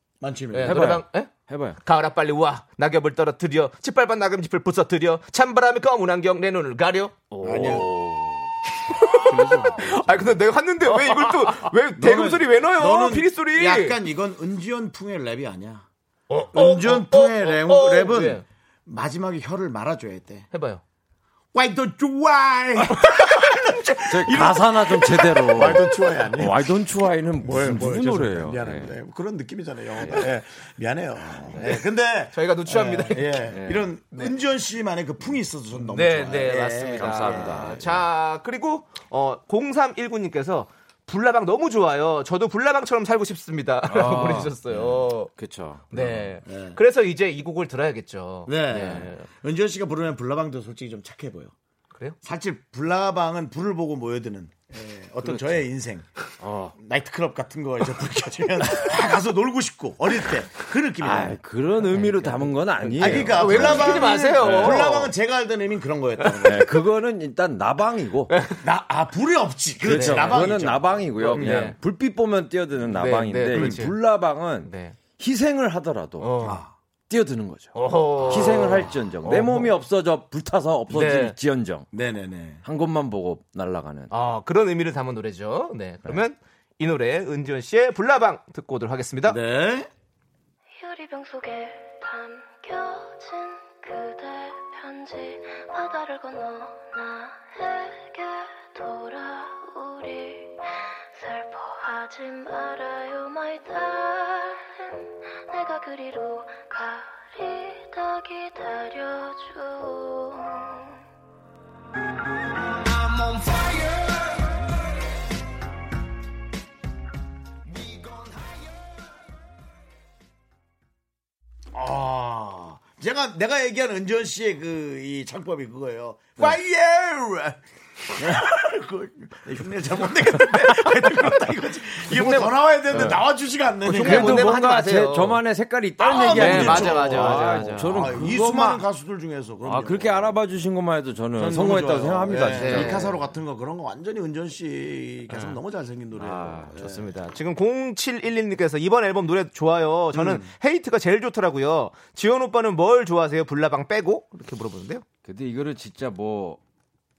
만취미. 예, 해봐요. 노래방 예? 해봐요. 가을아 빨리 와 낙엽을 떨어뜨려 짓밟아 낙엽잎을 부숴뜨려 찬바람이 검은 안경 내 눈을 가려 아니야. 아 근데 내가 했는데 왜 이걸 또 왜 대금 소리 왜 넣어요 너는 피리 소리 약간 이건 은지원 풍의 랩이 아니야. 어, 어, 은지원 풍의 랩, 어, 은 네. 마지막에 혀를 말아줘야 돼. 해봐요 Why don't you why? 제 가사나 좀 제대로. 어, Why don't you why 아니야? Why don't you I는 뭐예요, 무슨, 무슨 뭐예요? 죄송합니다. 노래예요? 미안합니다. 예. 예, 그런 느낌이잖아요. 영어가. 예, 미안해요. 예, 근데 저희가 누추합니다. 예, 예, 이런 은지원 씨만의 그 풍이 있어서 저는 너무 네, 좋아요. 네, 예, 맞습니다. 감사합니다. 예. 자, 그리고 어 0319님께서 불나방 너무 좋아요. 저도 불나방처럼 살고 싶습니다라고 아, 예. 보내주셨어요. 그쵸. 네. 그래서 이제 이 곡을 들어야겠죠. 네. 네. 은지원 씨가 부르면 불나방도 솔직히 좀 착해 보여. 그래요? 사실 불나방은 불을 보고 모여드는 예, 어떤 저의 인생. 나이트클럽 같은 거 이제 불 켜지면 다 가서 놀고 싶고 어릴 때 그 느낌이 나요. 아, 그런 의미로 담은 건 아니에요. 아, 네. 그러니까 왜 시키지 마세요. 불나방은 제가 알던 의미는 그런 거였다는 거예요. 예, 그거는 일단 나방이고. 나, 아, 불이 없지. 그렇지. 나방이죠. 그거는 나방이고요. 그냥 네. 불빛 보면 뛰어드는 나방인데 네, 이 그렇지. 불나방은 네. 어. 희생을 하더라도 아. 뛰어드는 거죠. 어허. 희생을 할지언정 내 몸이 없어져 불타서 네. 없어질지언정 네네네. 한 곳만 보고 날아가는 아, 그런 의미를 담은 노래죠. 네. 그러면 이 노래 은지원 씨의 불나방 듣고 오도록 하겠습니다. 네. 유리병 속에 담겨진 그대 편지 바다를 건너 나에게 돌아오리 슬퍼하지 말아요 마이 달린 내가 그리로 가리다 기다려줘 아. 네. 제가, 내가 얘기한 은지원 씨의 그, 이 창법이 그거예요. Fire! 흉내 잘 못 내겠는데 애들 그렇다 이거지 이게 뭐 더 나와야 되는데 나와주지가 어, 않네 뭐 흉내 못 그래도 내면 하지 뭔가 제, 마세요. 저만의 색깔이 있다는 아, 얘기 아니에요? 네, 맞아, 맞아, 맞아, 맞아. 저는 아, 이 수많은 그것만 가수들 중에서 그럼요. 아 그렇게 알아봐 주신 것만 해도 저는 네. 저는 성공했다고 너무 좋아요. 생각합니다. 예, 진짜. 네. 예. 미카사로 같은 거 그런 거 완전히 은전 씨 개성 너무 잘생긴 노래예요. 아, 예. 좋습니다. 지금 0711님께서 이번 앨범 노래 좋아요. 저는 헤이트가 제일 좋더라고요. 지원 오빠는 뭘 좋아하세요? 불나방 빼고 이렇게 물어보는데요. 근데 이거를 진짜 뭐